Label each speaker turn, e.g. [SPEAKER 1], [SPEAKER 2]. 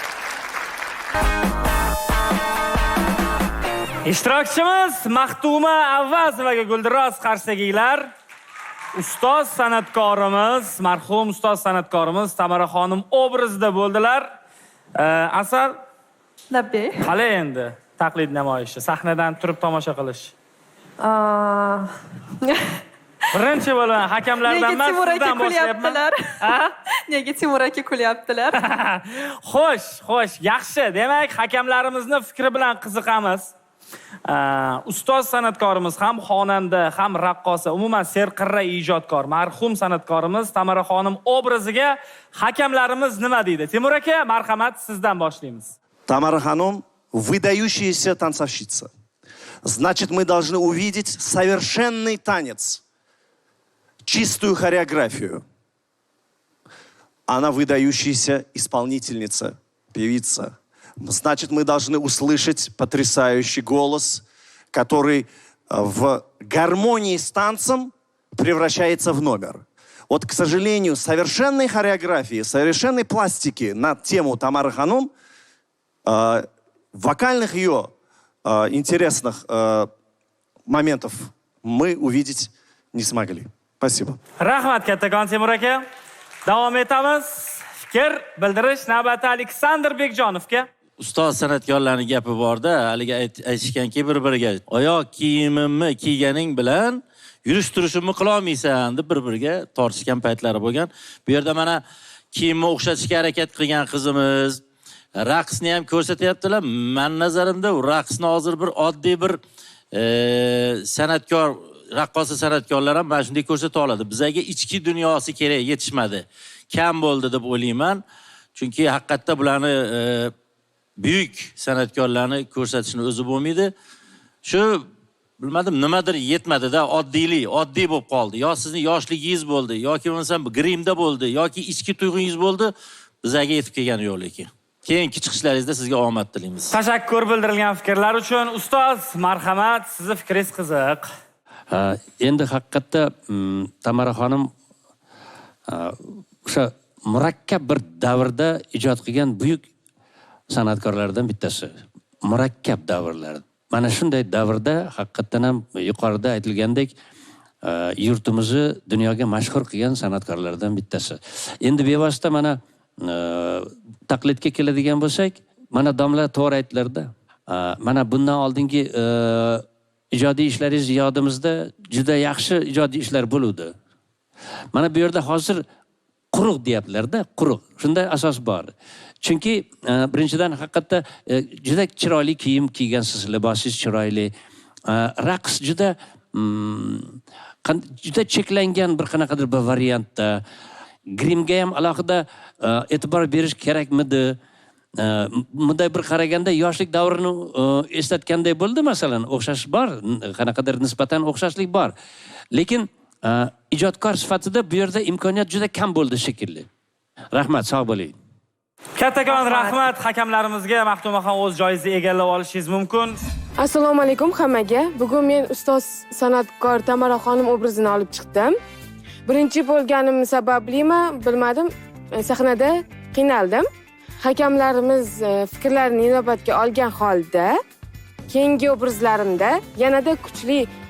[SPEAKER 1] Ishtirokchimiz Maxtuma Avvazovaga guldiroz qarsakiylar. Ustoz san'atkorimiz, marhum ustoz san'atkorimiz Tamara xonim obrazida bo'ldilar. Ee, Asal
[SPEAKER 2] Labbay.
[SPEAKER 1] qalay endi taqlid namoyishi, sahnadan turib tomosha qilish. Birinchi bo'lgan hakamlardan emas, sizdan boshlayapman.
[SPEAKER 2] Nega Timur aka kulyaptilar?
[SPEAKER 1] Xo'sh, xo'sh, yaxshi. Demak, hakamlarimizni fikri bilan qiziqamiz. Э, ustoz san'atkorimiz ham xonanda, ham raqqosa, umuman serqirra ijodkor, marhum san'atkorimiz Tamara xonim obraziga hakamlarimiz nima deydi? temur aka, marhamat, sizdan boshlaymiz.
[SPEAKER 3] Тамара Ханум – выдающаяся танцовщица. Значит, мы должны увидеть совершенный танец, чистую хореографию. Она выдающаяся исполнительница, певица. Значит, мы должны услышать потрясающий голос, который э, в гармонии с танцем превращается в номер. Вот, к сожалению, совершенной хореографии, совершенной пластики на тему Тамары Ханум – э, вокальных ее э, интересных э, моментов мы увидеть не смогли. Спасибо.
[SPEAKER 1] Kattakon Timur aka. Davom etamiz. Fikr bildirish navbati Aleksandr Bekjonovga.
[SPEAKER 4] Ustoz san'atkorlarning gapi borda haligi ayt- aytishganki bir biriga oyoq kiyimimni kiyganing bilan yurish turishimni qilolmaysan deb bir biriga tortishgan paytlari bo'lgan. Bu yerda mana kiyimni o'xshatishga harakat qilgan qizimiz raqsni ham ko'rsatyaptilar. Mani nazarimda u raqsni hozir bir oddiy bir e, san'atkor raqqosa san'atkorlar ham mana shunday ko'rsata oladi. Bizaga ichki dunyosi kerak yetishmadi. Kam bo'ldi deb o'ylayman. Chunki haqiqatda bularni e, buyuk san'atkorlarni ko'rsatishni o'zi bo'lmaydi. Shu bilmadim nimadir yetmadida oddiylik oddiy bo'lib qoldi. Yo sizni yoshligingiz bo'ldi yoki bo'lmasam grimda bo'ldi yoki ichki tuyg'ungiz bo'ldi bizaga yetib kelgani yo'q lekin keyingi chiqishlaringizda sizga omad tilaymiz.
[SPEAKER 1] Tashakkur bildirilgan fikrlar uchun ustoz marhamat sizni fikringiz qiziq.
[SPEAKER 5] Ha, endi haqiqatda mm, tamara xonim o'sha murakkab bir davrda ijod qilgan buyuk san'atkorlardan bittasi. Murakkab davrlar. Mana shunday davrda haqiqatdan ham yuqorida aytilgandek e, yurtimizni dunyoga mashhur qilgan san'atkorlardan bittasi. Endi bevosita mana e, taqlidga keladigan bo'lsak mana domla to'g'ri aytdilarda e, mana bundan oldingi ijodiy ishlaringiz yodimizda juda yaxshi ijodiy ishlar bo'luvdi. Mana bu yerda hozir quruq deyaptilarda quruq. Shunday asos bor. Chunki e, birinchidan haqiqatda e, juda chiroyli kiyim kiygansiz libosingiz chiroyli. E, raqs juda mm, juda cheklangan bir qanaqadir bir variantda. Grimga ham alohida e'tibor berish kerakmidi? E, bunday bir qaraganda yoshlik davrini e, eslatganday bo'ldi masalan. O'xshash bor qanaqadir nisbatan o'xshashlik bor. Lekin ijodkor sifatida bu yerda imkoniyat juda kam bo'ldi shekilli rahmat sog' bo'ling
[SPEAKER 1] Kattakon rahmat hakamlarimizga Maxtumaxon o'z joyingizni egallab olishingiz mumkin.
[SPEAKER 6] assalomu alaykum hammaga bugun men ustoz san'atkor tamara xonim obrazini olib chiqdim birinchi bo'lganim sabablimi bilmadim sahnada qiynaldim hakamlarimiz fikrlarini inobatga olgan holda keyingi obrazlarimda yanada kuchli